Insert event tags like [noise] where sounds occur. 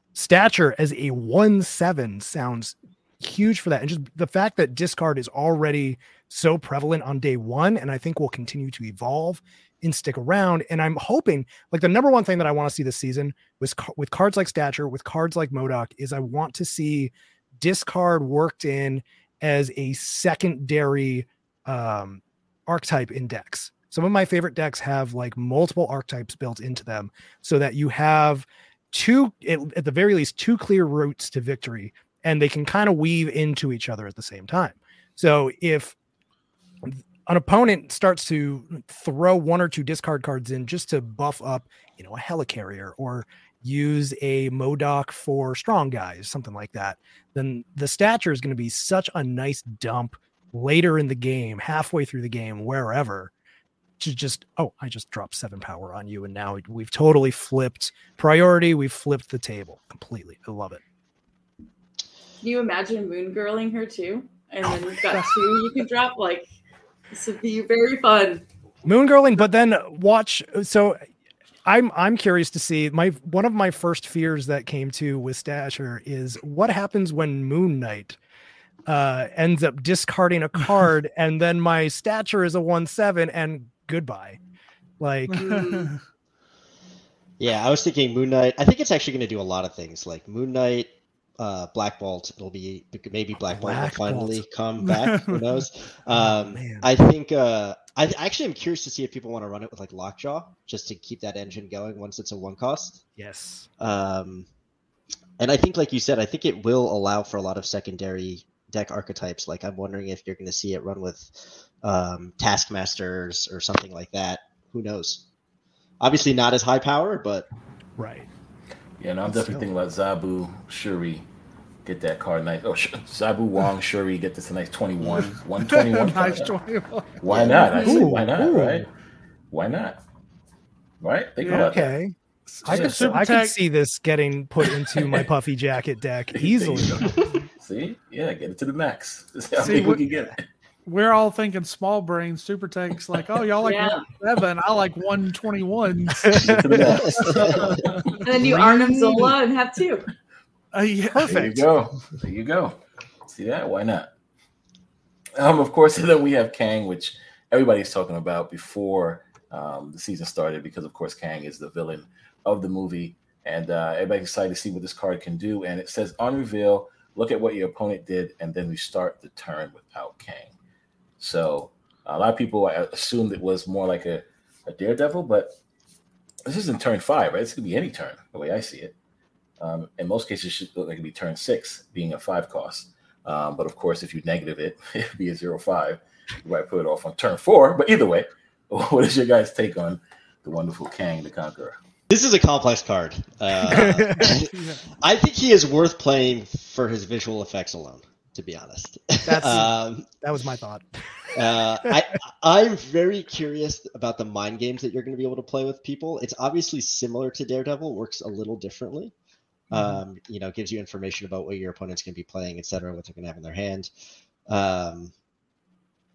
stature as a one seven sounds huge for that, and just the fact that discard is already so prevalent on day one, and I think will continue to evolve and stick around. And I'm hoping, like the number one thing that I want to see this season with with cards like stature, with cards like MODOK, is I want to see discard worked in as a secondary um, archetype in decks. Some of my favorite decks have like multiple archetypes built into them so that you have two, at, the very least, two clear routes to victory and they can kind of weave into each other at the same time. So if an opponent starts to throw one or two discard cards in just to buff up, you know, a helicarrier or use a MODOK for strong guys, something like that, then the stature is going to be such a nice dump later in the game, halfway through the game, wherever, to just, oh, I just dropped seven power on you. And now we've totally flipped priority. We've flipped the table completely. I love it. Can you imagine moon girling her too? And then you've got [laughs] two you can drop. Like this would be very fun. moon girling but then watch so i'm i'm curious to see my one of my first fears that came to with stature is what happens when moon knight uh ends up discarding a [laughs] card and then my stature is a 1-7 and goodbye [laughs] like. Yeah, I was thinking Moon Knight. I think it's actually going to do a lot of things, like Moon Knight, uh, Black Bolt. It'll be maybe Black Bolt will finally Bolt. come back. Who [laughs] knows? Oh, Um, man. I think. Uh, I actually am curious to see if people want to run it with like Lockjaw, just to keep that engine going once it's a one cost. yes Um, and I think, like you said, I think it will allow for a lot of secondary deck archetypes. Like I'm wondering if you're going to see it run with um, Taskmasters or something like that. Who knows? Obviously, not as high power, but right Yeah, no, I'm definitely thinking about Zabu, Shuri, get that card nice. Oh, Sh- Zabu Wong, Shuri, get this a nice 21, [laughs] 121. nice 21. Why not? I say, Ooh, why not? ooh. Right? Why not? Right? Think Yeah. about that. okay i Yeah. could Super i could see this getting put into my [laughs] puffy jacket deck easily See? Yeah, get it to the max. [laughs] This how See, big we what- can get it. We're all thinking small brain. Super Tech's like, oh, y'all like Yeah. seven. I like 121. Get [laughs] to the max. And then you Arnim Zola and have two. Uh, yeah. There you go. There you go. See that? Why not? Um, of course, [laughs] then we have Kang, which everybody's talking about before um, the season started, because of course Kang is the villain of the movie, and uh, everybody's excited to see what this card can do. And it says on reveal, look at what your opponent did, and then we start the turn without Kang. So a lot of people assumed it was more like a, a Daredevil, but this isn't turn five, right? This gonna be any turn, the way I see it. Um, in most cases, it should look like it'd be turn six, being a five cost. Um, but of course, if you negative it, [laughs] it'd be a zero five. You might put it off on turn four. But either way, [laughs] what is your guys' take on the wonderful Kang the Conqueror? this is a complex card. Uh, [laughs] I think he is worth playing for his visual effects alone. To be honest, That's- [laughs] um, that was my thought [laughs] uh, I, I'm very curious about the mind games that you're going to be able to play with people. It's obviously similar to Daredevil, works a little differently. Um, you know, gives you information about what your opponent's going to be playing, etc., what they're going to have in their hand. Um,